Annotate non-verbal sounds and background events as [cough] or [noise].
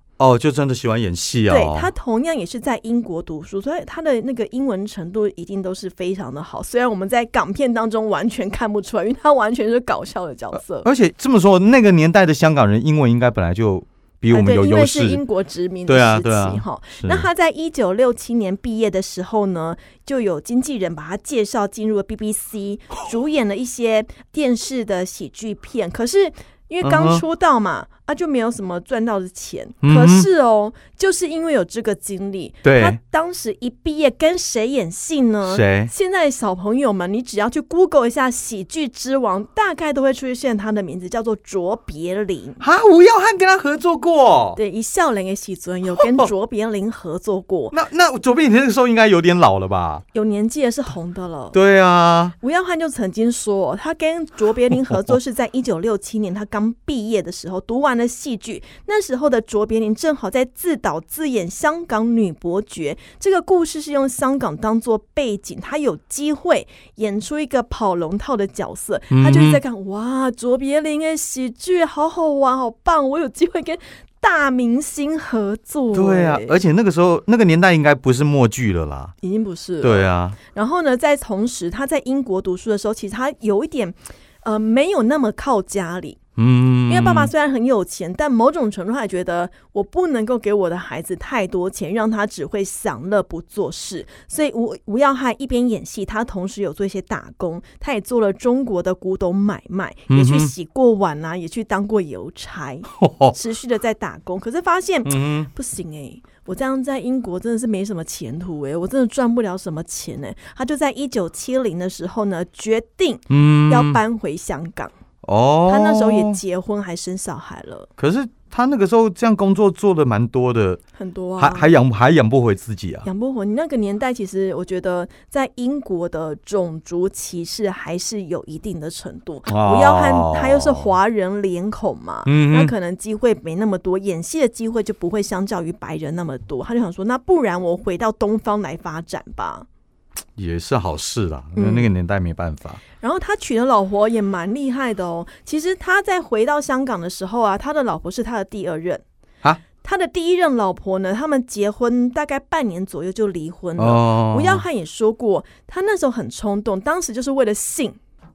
哦，就真的喜欢演戏哦，对他同样也是在英国读书，所以他的那个英文程度一定都是非常的好。虽然我们在港片当中完全看不出来，因为他完全是搞笑的角色。而且这么说，那个年代的香港人英文应该本来就比我啊们对，有因优为是势英，国殖民对啊的时对啊期哈。是那他在一九六七年毕业的时候呢，就有经纪人把他介绍进入 [laughs] 了 BBC，主演了一些电视的喜剧片。可是因为嗯刚哼出道嘛，啊就没有什么赚到的钱。嗯可哼是哦，就是因为有这个经历，对他当时一毕业跟谁演戏呢？谁现在小朋友们，你只要去 Google 一下“喜剧之王”，大概都会出现他的名字，叫做卓别林。啊，吴耀汉跟他合作过，对，一笑脸的喜尊有 [laughs] 跟卓别林合作过，那那左边你那个时候应该有点老了吧？有年纪也是红的了。对啊，吴耀汉就曾经说，他跟卓别林合作是 [laughs] 在一九六七年，他刚毕业的时候读完了戏剧。那时候的卓别林正好在自导自演《香港女伯爵》这个故事，是用香港当做背景，他有机会演出一个跑龙套的角色。嗯他就是在看，哇，卓别林哎，喜剧好好玩，好棒！我有机会跟大明星合作。对啊哎，而且那个时候那个年代应该不是默剧了啦，已经不是了对啊，然后呢，在同时他在英国读书的时候，其实他有一点。呃，没有那么靠家里，嗯，因为爸爸虽然很有钱，但某种程度他也觉得我不能够给我的孩子太多钱，让他只会享乐不做事。所以吴吴耀汉一边演戏，他同时有做一些打工，他也做了中国的古董买卖，也去嗯哼洗过碗啊，也去当过邮差，持续的在打工。可是发现 [laughs] 嗯不行哎、我这样在英国真的是没什么前途哎、我真的赚不了什么钱哎、他就在一九七零的时候呢，决定嗯要搬回香港。哦，他那时候也结婚，还生小孩了，可是他那个时候这样工作做的蛮多的，很多还啊。还养还养不回自己啊。养不活你那个年代，其实我觉得在英国的种族歧视还是有一定的程度。哦我要看他又是华人脸孔嘛，嗯那哼可能机会没那么多，演戏的机会就不会相较于白人那么多。他就想说，那不然我回到东方来发展吧。也是好事啦，嗯因为那个年代没办法。然后他娶的老婆也蛮厉害的哦。其实他在回到香港的时候啊，他的老婆是他的第二任啊。他的第一任老婆呢，他们结婚大概半年左右就离婚了。哦，吴耀汉也说过，他那时候很冲动，当时就是为了性